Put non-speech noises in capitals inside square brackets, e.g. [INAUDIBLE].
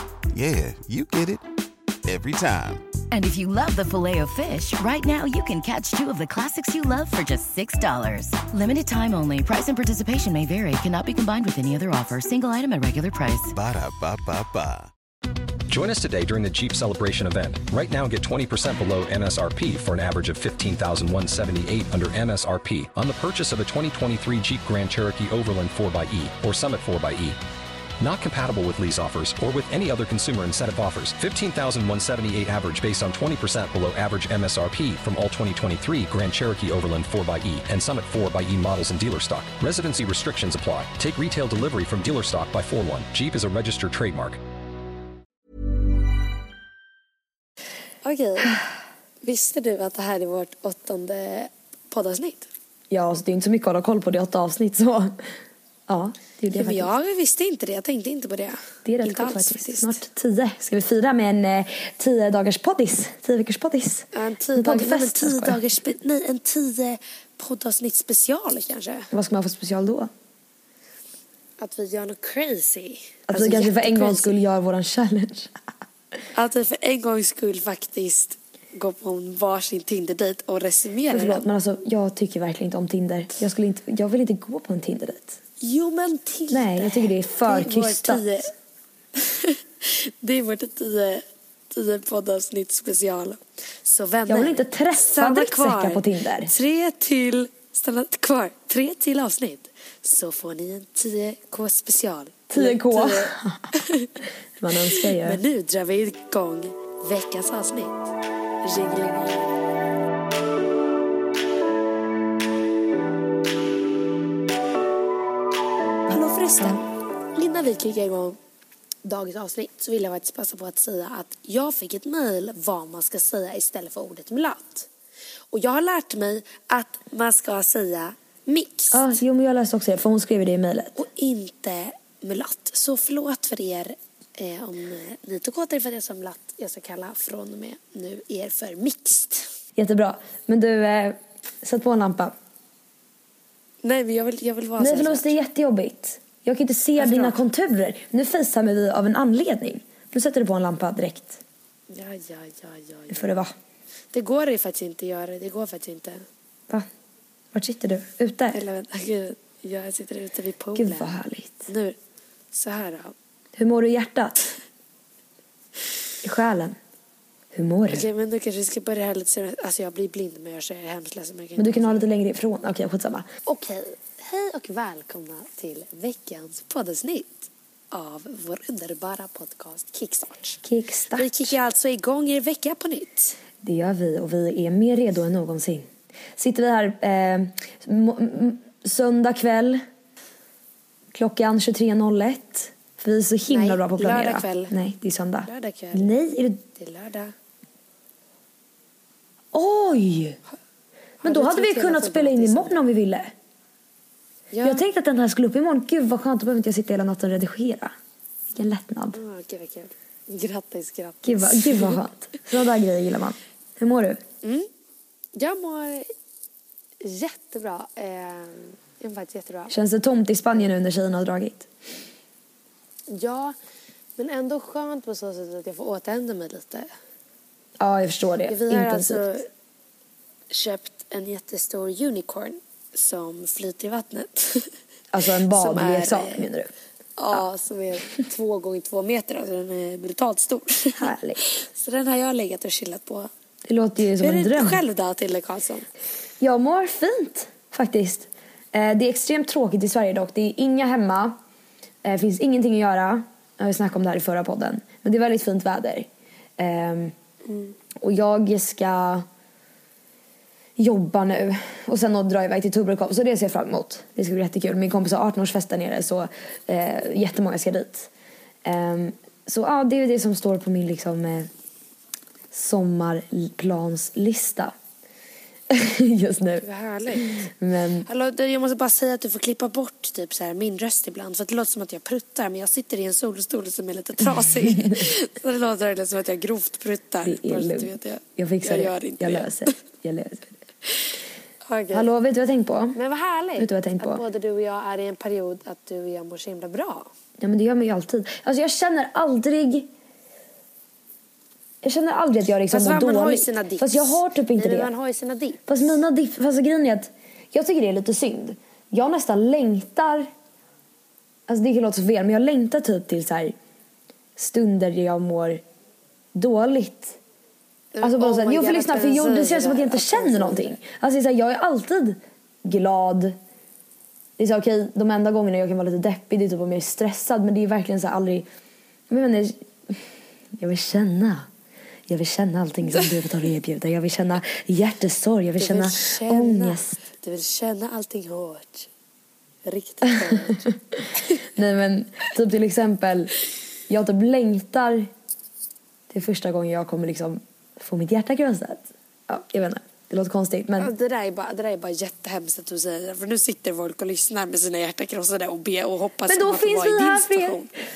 Yeah, you get it. Every time. And if you love the filet of fish, right now you can catch two of the classics you love for just $6. Limited time only. Price and participation may vary. Cannot be combined with any other offer. Single item at regular price. Ba da ba ba ba. Join us today during the Jeep Celebration event. Right now, get 20% below MSRP for an average of 15178 under MSRP on the purchase of a 2023 Jeep Grand Cherokee Overland 4xE or Summit 4xE. Not compatible with lease offers or with any other consumer incentive offers. 15,178 average based on 20% below average MSRP from all 2023 Grand Cherokee Overland 4xE and Summit 4xE models in dealer stock. Residency restrictions apply. Take retail delivery from dealer stock by 4 1. Jeep is a registered trademark. Okej. Visste du att det här är vårt åttonde poddavsnitt? Ja, alltså, det är inte så mycket att hålla koll på. Det är åtta avsnitt så. Ja, det är det faktiskt. jag visste inte det. Jag tänkte inte på det. Det är rätt inte coolt alls, faktiskt. Snart tio ska vi fira med en eh, tio dagars poddis. Tio veckors poddis. Ja, En tio, dagar, nej, men poddfest, jag tio dagars, nej, en tio poddavsnitt special kanske. Vad ska man ha för special då? Att vi gör något crazy. Att Alltså, vi kanske för en gångs jättecrazy. skull gör våran challenge. [LAUGHS] Att vi för en gångs skull faktiskt går på en varsin Tinder-dejt och resumerar förlåt, den. men alltså jag tycker verkligen inte om Tinder. Jag, skulle inte, jag vill inte gå på en Tinder-dejt. Jo men Tinder. Nej, jag tycker det är för Det är vår krystat. tio- [LAUGHS] det är vårt tio, tio poddavsnitt special. Så vänner. Jag vill inte träffa dricksäckar på Tinder. Tre till, stanna kvar. Tre till avsnitt. Så får ni en 10k special. 10K. Tio- [LAUGHS] Man önskar ju. Men nu drar vi igång veckans avsnitt. Ringling. Hallå förresten. Innan vi kickar igång dagens avsnitt så vill jag faktiskt passa på att säga att jag fick ett mejl vad man ska säga istället för ordet mulatt. Och jag har lärt mig att man ska säga mixed Ja, jo men jag läste också det för hon skrev det i mejlet. och inte mulatt. Så förlåt för er eh, om åt er för att jag sa mulatt. Jag ska kalla från och med nu er för mixed. Jättebra. Men du, eh, sätt på en lampa. Nej men jag vill, jag vill vara Nej förlåt, det är jättejobbigt. Jag kan inte se Varför dina då? konturer. Nu facetimar vi av en anledning. Nu sätter du på en lampa direkt. Ja, ja, ja, ja, Det ja. får det vara. Det går det faktiskt inte att göra. Det går faktiskt inte. Va? Vart sitter du? Ute? Eller vänta, gud. Jag sitter ute vid poolen. Gud vad härligt. Nu, så här då. Hur mår du i hjärtat? I själen? Hur mår du? Okej, men nu kanske vi ska börja här lite senare. Alltså jag blir blind men jag är hemskt ledsen. Men, Men du kan ha lite längre ifrån. Okej, skitsamma. Okej, hej och välkomna till veckans poddavsnitt av vår underbara podcast Kickstart. Kickstart. Vi kickar alltså igång er vecka på nytt. Det gör vi och vi är mer redo än någonsin. Sitter vi här eh, söndag kväll klockan 23.01. För vi är så himla Nej, bra på att planera. lördag kväll. Nej, det är söndag. Lördag kväll. Nej, är det... Det är lördag. Oj! Men då hade vi kunnat spela in imorgon om vi ville. Ja. Jag tänkte att den här skulle upp imorgon. Gud vad skönt, då behöver inte jag sitta hela natten och redigera. Vilken lättnad. Ah, gud vad kul. Grattis, grattis. Gud vad, gud vad skönt. Sådana där grejer gillar man. Hur mår du? Mm. Jag mår jättebra. Eh, jag mår faktiskt jättebra. Känns det tomt i Spanien nu när tjejerna har dragit? Ja, men ändå skönt på så sätt att jag får återhämta mig lite. Ja, jag förstår det. Vi har Intensivt. alltså köpt en jättestor unicorn som flyter i vattnet. [LAUGHS] Alltså en badleksak är, menar du? Ja, som är två gånger två meter. Alltså den är brutalt stor. Härligt. [LAUGHS] Så den har jag legat och chillat på. Det låter ju som Hur är en det dröm. själv då, Tilde Karlsson? Jag mår fint faktiskt. Eh, Det är extremt tråkigt i Sverige dock. Det är inga hemma. Det finns ingenting att göra. Jag snackat om det här i förra podden. Men det är väldigt fint väder. Ehm, Och jag ska jobba nu. Och sen att dra iväg till Tuberkov. Så det ser jag fram emot. Det ska bli jättekul. Min kompis har 18-årsfest där nere så eh, jättemånga ska dit. Ehm, så ja, det är det som står på min liksom eh, sommarplanslista. [LAUGHS] just nu. Vad härligt. Men Hallå, jag måste bara säga att du får klippa bort typ så här, min röst ibland. För det låter som att jag pruttar. Men jag sitter i en solstol som är lite trasig. så [LAUGHS] det låter som att jag grovt pruttar. det är lugnt. vet, Jag fixar jag det. Gör inte jag det. löser Jag löser det. [LAUGHS] Okej. Hallå, vet du vad jag tänkt på? Men vad härligt Vet du vad jag tänkt på? att både du och jag är i en period att du och jag mår så himla bra. Ja men det gör man ju alltid. Alltså jag känner aldrig... Jag känner aldrig att jag liksom Fast mår dåligt. har ju sina dips. Fast jag har typ inte Nej, det. man har ju sina dips. Fast mina dipp, fast grejen är att jag tycker det är lite synd. Jag nästan längtar, alltså det kan låta så fel, men jag längtar typ till så här stunder där jag mår dåligt. Alltså bara Oh så här, my jo för lyssna, att för jag, det känns som att jag inte känner någonting. Alltså det är så här, jag är alltid glad. Det är så här, okej, de enda gångerna jag kan vara lite deppig det är typ om jag är stressad men det är verkligen så här aldrig, jag menar, jag vill känna. Jag vill känna allting som du har att erbjuda. Jag vill känna hjärtesorg, jag vill, känna, vill känna, ångest. du vill känna allting hårt. Riktigt hårt. [LAUGHS] Nej men typ till exempel, jag typ längtar till första gången jag kommer liksom få mitt hjärta krossat. Ja, jag vet inte. Det låter konstigt men Ja, det, där är bara, det där är bara jättehemskt att du säger det. För nu sitter folk och lyssnar med sina hjärtan krossade och ber och hoppas Men då att de finns var i din här för er. situation.